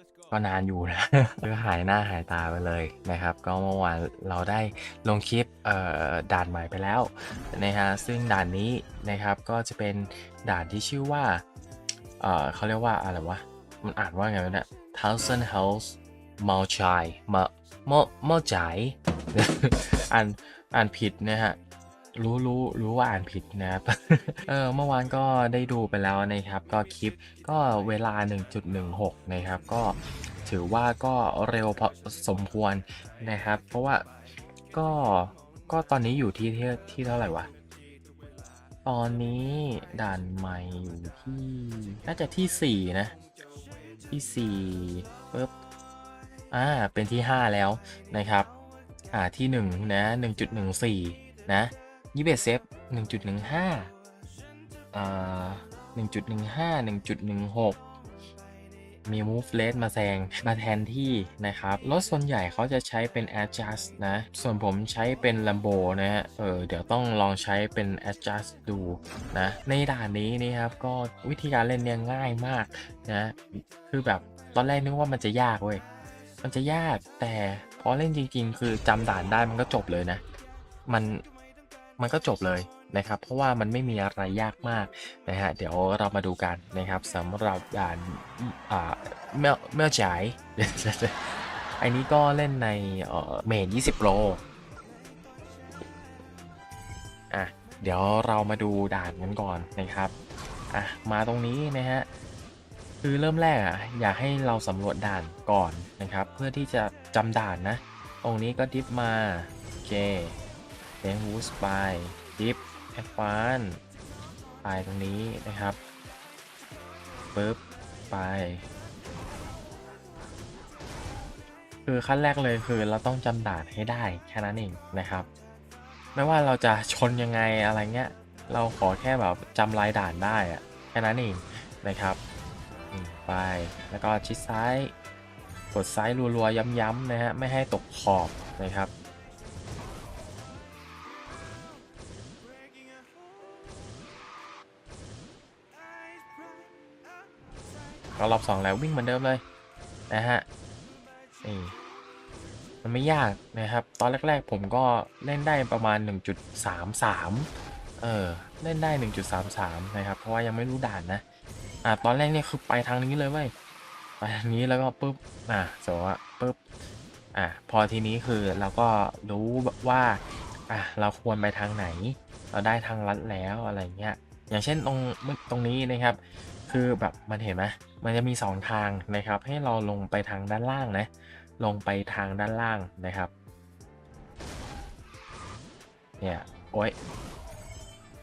ก็นานอยู่นะก็หายหน้าหายตาไปเลยนะครับ ก็เมื่อวานเราได้ลงคลิปด่านใหม่ไปแล้วนะฮะซึ่งด่านนี้นะครับก็จะเป็นด่านที่ชื่อว่าเเขาเรียกว่าอะไรวะ มันอ่านว่าไงวะเนี่ย Thousand House ม u ลชายมาเมเมจ่ายอ่าน อ่านผิดนะฮะรู้รู้รู้ว่าอ่านผิดนะครับ เออเมื่อวานก็ได้ดูไปแล้วนะครับ ก็คลิปก็เวลา 1.16 นะครับ ก็ถือว่าก็เร็วพอสมควรนะครับ เพราะว่าก็ก็ตอนนี้อยู่ที่ที่ที่เท่าไหร่วะ ตอนนี้ด่านใหม่อยู่ที่น่าจะที่ 4 นะ ที่4ปึ๊บอ่าเป็นที่ 5 แล้วนะครับ อ่าที่1นะ1.14 นะ21เซฟ1.15อ่า1.15 1.16มี move rate มาแซงมาแทนที่นะครับ รถส่วนใหญ่เขาจะใช้เป็น adjust นะ ส่วนผมใช้เป็น Lambo นะฮะ เออ เดี๋ยวต้องลองใช้เป็น adjust ดูนะ ในด่านนี้นี่ครับ ก็วิธีการเล่นเนี่ยง่ายมากนะ คือแบบตอนแรกนึกว่ามันจะยากเว้ย มันจะยากแต่ พอเล่นจริง ๆ คือจำด่านได้มันก็จบเลยนะ มันมันก็จบเลยนะครับ เพราะว่ามันไม่มีอะไรยากมากนะฮะ เดี๋ยวเรามาดูกันนะครับสำหรับด่านอ่าเมื่อเมื่อจ่ายไอ้นี้ก็เล่นในเอ่อเมน20 โลอะ เดี๋ยวเรามาดูด่านกันก่อนนะครับ อะ มาตรงนี้นะฮะ คือเริ่มแรกอะอยากให้เราสำรวจด่านก่อนนะครับ เพื่อที่จะ จำด่านนะ ตรงนี้ก็ดิฟมา โอเคเดนวูสไปดิฟแอดฟานไปตรงนี้นะครับปึ๊บไปคือขั้นแรกเลยคือเราต้องจำด่านให้ได้แค่นั้นเองนะครับ ไม่ว่าเราจะชนยังไงอะไรเงี้ย เราขอแค่แบบจำลายด่านได้อะแค่นั้นเองนะครับไปแล้วก็ชิดซ้าย กดซ้ายรัวๆ ย้ำๆนะฮะ ไม่ให้ตกขอบนะครับ ก็รอบสองแล้ววิ่งเหมือนเดิมเลยนะฮะ นี่มันไม่ยากนะครับ ตอนแรกๆผมก็เล่นได้ประมาณ 1.33 เออ เล่นได้ 1.33 นะครับ เพราะว่ายังไม่รู้ด่านนะ อ่าตอนแรกเนี่ยคือไปทางนี้เลยเว้ย ไปทางนี้แล้วก็ปุ๊บอะสมมติว่าปุ๊บอะพอทีนี้คือเราก็รู้ว่าอะเราควรไปทางไหน เราได้ทางลัดแล้วอะไรเงี้ยอย่างเช่นตรงตรงนี้นะครับ คือแบบมันเห็นไหมมันจะมี 2 ทางนะครับ ให้เราลงไปทางด้านล่างนะลงไปทางด้านล่างนะครับเนี่ยโอ้ย